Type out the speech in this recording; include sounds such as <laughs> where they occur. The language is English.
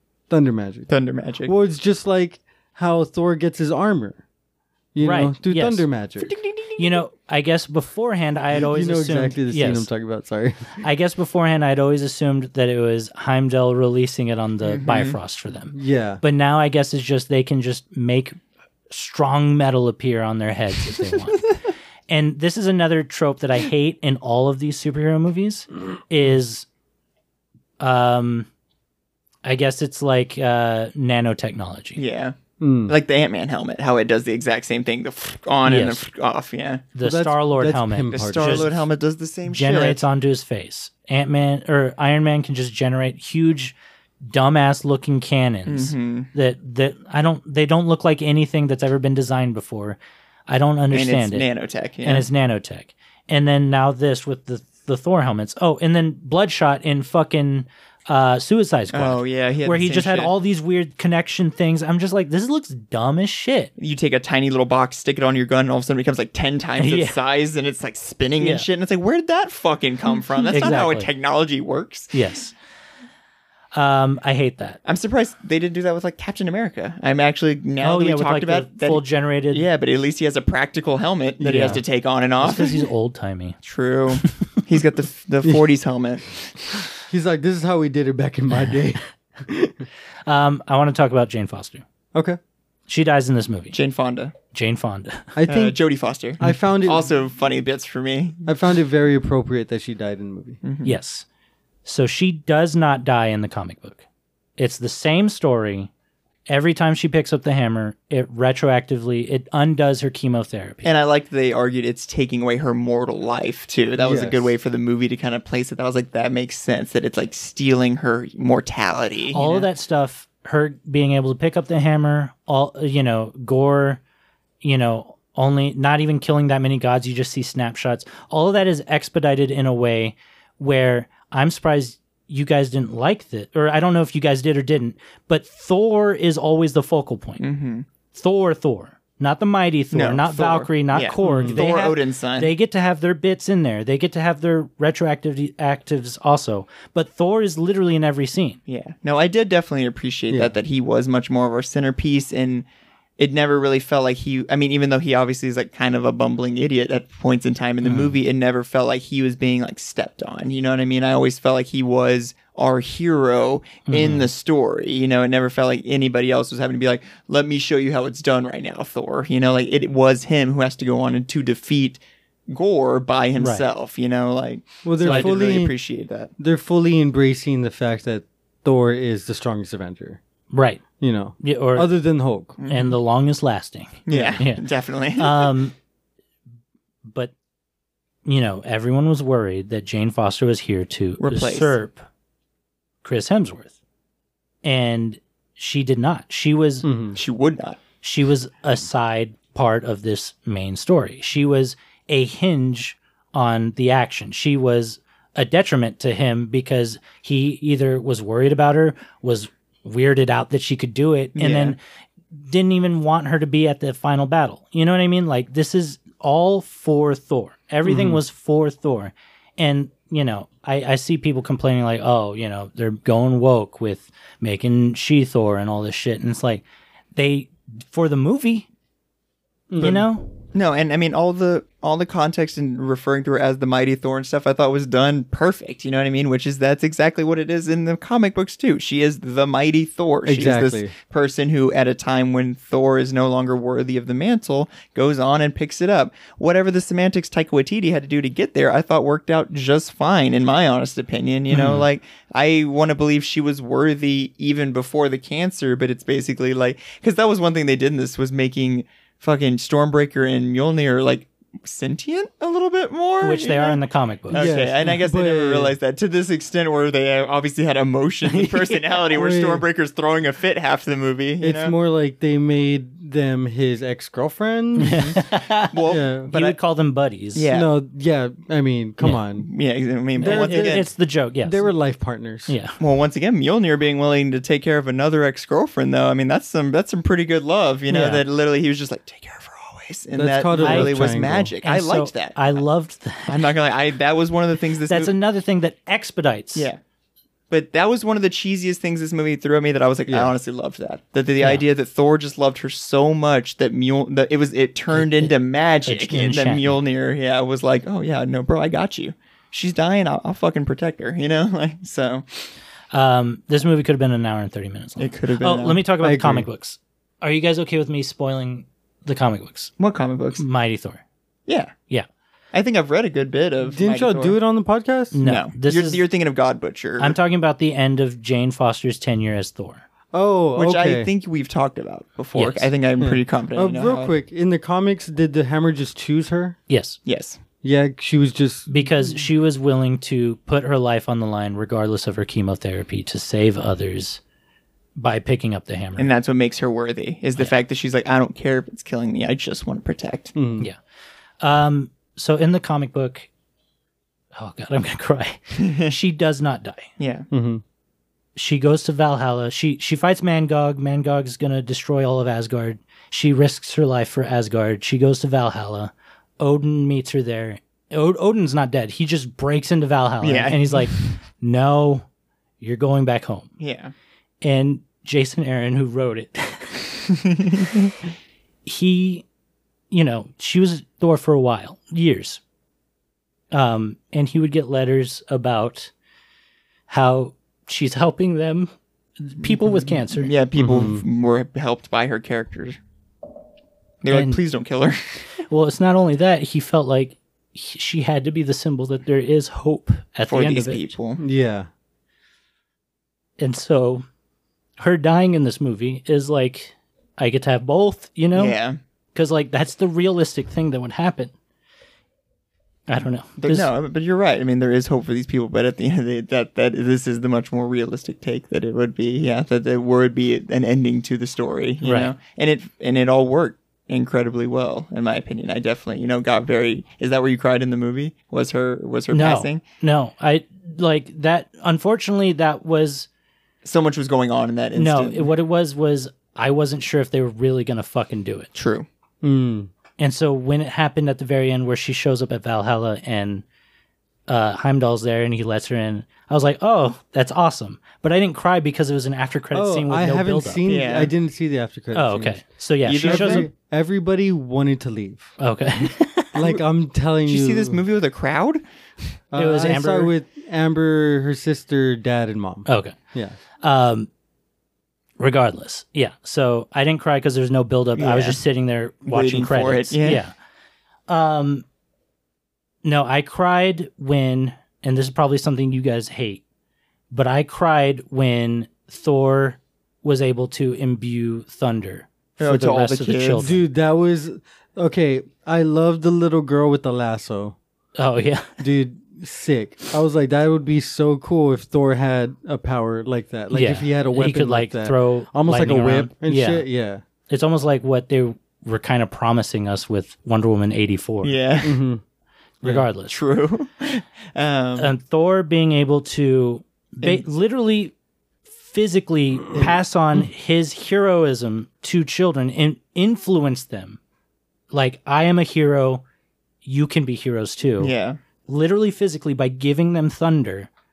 Thunder Magic. Thunder magic. Well, it's just like how Thor gets his armor, you know, Right, through yes. Thunder Magic. You know, I guess beforehand I had always you know assumed, exactly the scene yes, I'm talking <laughs> about. Sorry. I guess beforehand I'd always assumed that it was Heimdall Mm-hmm. releasing it on the Bifrost for them. yeah. But now I guess it's just they can just make strong metal appear on their heads if <laughs> they want. and this is another trope that I hate in all of these superhero movies is um I guess it's like uh nanotechnology. Yeah. Mm. Like the Ant Man helmet, how it does the exact same thing the <laughs> on and Yes. the off. Yeah. The Well, that's- Star Lord that's helmet. him The Hard Star shit. Lord helmet does the same generates Oh, shit. onto his face. Ant Man or Iron Man can just generate huge, dumbass looking cannons Mm-hmm. that that I don't. They don't look like anything that's ever been designed before. I don't And it's understand it. nanotech. Yeah. And it's nanotech. And then now this with the the Thor helmets. Oh, and then Bloodshot in fucking uh, Suicide Squad. Oh, yeah, he had where the he same just had shit. all these weird connection things. I'm just like, this looks dumb <laughs> as shit. you take a tiny little box, stick it on your gun, and all of a sudden it becomes like <laughs> 10 times its Yeah. size and it's like spinning Yeah. and shit. And it's like, where did that fucking come from? That's not how Exactly. technology works. Yes. Um, I hate that. I'm surprised they didn't do that with like Captain America. I'm actually, now oh that yeah, we with talked like about the that. full generated. yeah, but at least he has a practical helmet that he has Yeah. to take on and off. because he's old timey. <laughs> <laughs> True. He's got the the 40s helmet. He's like, this is how we did it back <laughs> in my day. Um, I want to talk about Jane Foster. okay. She dies in this movie. Jane Fonda. Jane Fonda. <laughs> I Uh, think Jodie Foster. I found it. also funny bits for me. I found it very appropriate that she died in the movie. yes. So she does not die in the comic book. It's the same story. Every time she picks up the hammer, it retroactively it undoes her chemotherapy. And I liked they argued it's taking away her mortal life too. That was a Yes. good way for the movie to kind of place it. I was like, that makes sense that it's like stealing her mortality. you all of know? that stuff, her being able to pick up the hammer, all you know, gore, you know, only not even killing that many gods, you just see snapshots. All of that is expedited in a way where I'm surprised you guys didn't like that, or I don't know if you guys did or didn't, but Thor is always the focal point. Thor, Thor, not the mighty Thor, Mm-hmm. No, not Thor. Valkyrie, not Yeah. Korg. Mhm. They Thor, have- Odin's son. They get to have their bits in there. They get to have their retroactive actives also. But Thor is literally in every scene. Yeah. No, I did definitely appreciate that that he was much more of our centerpiece and it never really felt like he I mean, even though he obviously is like kind of a bumbling idiot at points in time in the Mm-hmm. movie, it never felt like he was being like stepped on. You know what I mean? I always felt like he was our hero Mm-hmm. in the story. You know, it never felt like anybody else was having to be like, let me show you how it's done right now, Thor. You know, like it was him who has to go on and to defeat Gore by himself, you know, like Well, they're so I did really fully- appreciate that. They're fully embracing the fact that Thor is the strongest Avenger. Right. You know, Yeah, or other than Hulk. Mm. and the longest lasting. Yeah, Yeah. <laughs> definitely. Um, but you know, everyone was worried that Jane Foster was here to Replace. usurp Chris Hemsworth, and she did not. She was Um, she would not. she was a side part of this main story. She was a hinge on the action. She was a detriment to him because he either was worried about her, was weirded out that she could do it, and then didn't even want her to be at the final battle. You know what I mean? Like this is all for Thor. Everything was for Thor. And, you know, I, I see people complaining like, oh, you know, they're going woke with making She Thor and all this shit. And it's like they for the movie. You know? No, and I mean all the all the context and referring to her as the mighty Thor and stuff I thought was done perfect. You know what I mean? Which is that's exactly what it is in the comic books too. She is the mighty Thor. She is Exactly. this person who at a time when Thor is no longer worthy of the mantle goes on and picks it up. Whatever the semantics Taika Waititi had to do to get there, I thought worked out just fine in my honest opinion, you Hmm. know, like I want to believe she was worthy even before the cancer, but it's basically like cuz that was one thing they did in this was making fucking Stormbreaker and Mjolnir like sentient a little bit more, Which you they are know? in the comic book. Okay, Yes, and I guess they never but- realized that to this extent where they uh, obviously had <laughs> emotion and personality, where Wait. Stormbreaker's throwing a fit half the movie. You It's know? more like they made them his <laughs> ex girlfriend. well, yeah. but you I- would call them buddies. Yeah. No, yeah. I mean, come on. yeah, I mean, but It- once it- again, it's the joke, yes. They were life partners. yeah. well, once again, Mjolnir being willing to take care of another ex girlfriend, though, I mean, that's some that's some pretty good love, you know. Yeah. That literally he was just like, take care of her always, and That's that called a love really was triangle. magic. And I so liked that. I, I loved that. am not gonna lie, I that was one of the things this That's mov- another thing that expedites. Yeah. But that was one of the cheesiest things this movie threw at me that I was like, I honestly loved that. That the, idea that Thor just loved her so much that Mule that it was it turned into magic it's and that enchantment. Mjolnir, yeah, was like, Oh yeah, no, bro, I got you. She's dying, I'll, I'll fucking protect her, you know? <laughs> Like so Um, this movie could have been an hour and 30 minutes long. It could have been uh, Oh, an hour. let me talk about I the agree. comic books. Are you guys okay with me spoiling the comic books. What comic books? Mighty Thor. Yeah, Yeah. I think I've read a good bit of. Didn't y'all do it on the podcast? No. No, This you're, is you're thinking of God Butcher, I'm talking about the end of Jane Foster's tenure as Thor. Oh, which okay. I think we've talked about before. Yes. I think I'm pretty confident. Oh, I know real how- quick, in the comics, did the hammer just choose her? Yes. Yes. Yeah, she was just Hmm. Because she was willing to put her life on the line regardless of her chemotherapy to save others by picking up the hammer. And that's what makes her worthy is the fact that she's like, I don't care if it's killing me. I just want to protect. Mm, Yeah. Um, so in the comic book, oh god, I'm gonna <laughs> <laughs> cry. she does not die. Yeah. She goes to Valhalla. She she fights Mangog. Mangog is gonna destroy all of Asgard. She risks her life for Asgard. She goes to Valhalla. Odin meets her there. O- Odin's not dead. He just breaks into Valhalla Yeah. and <laughs> he's like, "No, you're going back home." Yeah. and Jason Aaron, who wrote it, <laughs> he, you know, she was at Thor for a while, years. Um, and he would get letters about how she's helping them, people with cancer. Yeah. People Mm-hmm. were helped by her characters. They're And- like, please don't kill her. Well, it's not only that, he felt like he, she had to be the symbol that there is hope at for the end these of it. people. yeah. And so her dying in this movie is like, I get to have both, you know? Yeah. because like that's the realistic thing that would happen. I don't know. But This- no, but you're right. I mean, there is hope for these people, but at the end of the day, that, that this is the much more realistic take that it would be. Yeah, that there would be an ending to the story, you Right. know, and it and it all worked incredibly well, in my opinion. I definitely, you know, got very. Is that where you cried in the movie? Was her was her no, passing? no. I like that. Unfortunately, that was So much was going on in that no. instant. it- what it was was I wasn't sure if they were really gonna fucking do it. True. Mm. And so when it happened at the very end, where she shows up at Valhalla and uh, Heimdall's there and he lets her in, I was like, oh, that's awesome. But I didn't cry because it was an after credit Oh, scene with I no haven't build up. seen. Yeah. I didn't see the after credits. Oh, okay. So yeah, she Either shows up. way- Every, everybody wanted to leave. Okay. <laughs> Like I'm telling Did you, you see this movie with a crowd? Uh, It was I saw Amber? Oh. it with Amber, her sister, dad, and mom. okay. Yeah, Um, regardless, yeah. So I didn't cry because there was no buildup. I was Yeah. just sitting there watching Waiting for it, credits. yeah. Yeah. Um, no, I cried when, and this is probably something you guys hate, but I cried when Thor was able to imbue thunder for Oh, to the all rest the of the kids. children. dude, that was okay. I love the little girl with the lasso, Oh yeah, dude. Sick. I was like, that would be so cool if Thor had a power like that. <laughs> Like yeah. if he had a weapon, he could like, that. throw almost like a lightning whip around. and yeah. shit. Yeah. It's almost like what they were kind of promising us with Wonder Woman eighty four. Yeah, <laughs> regardless. true. Um, and Thor being able to ba- literally <clears throat> physically pass on his heroism to children and influence them. Like, I am a hero, you can be heroes too. yeah, Literally physically by giving them thunder,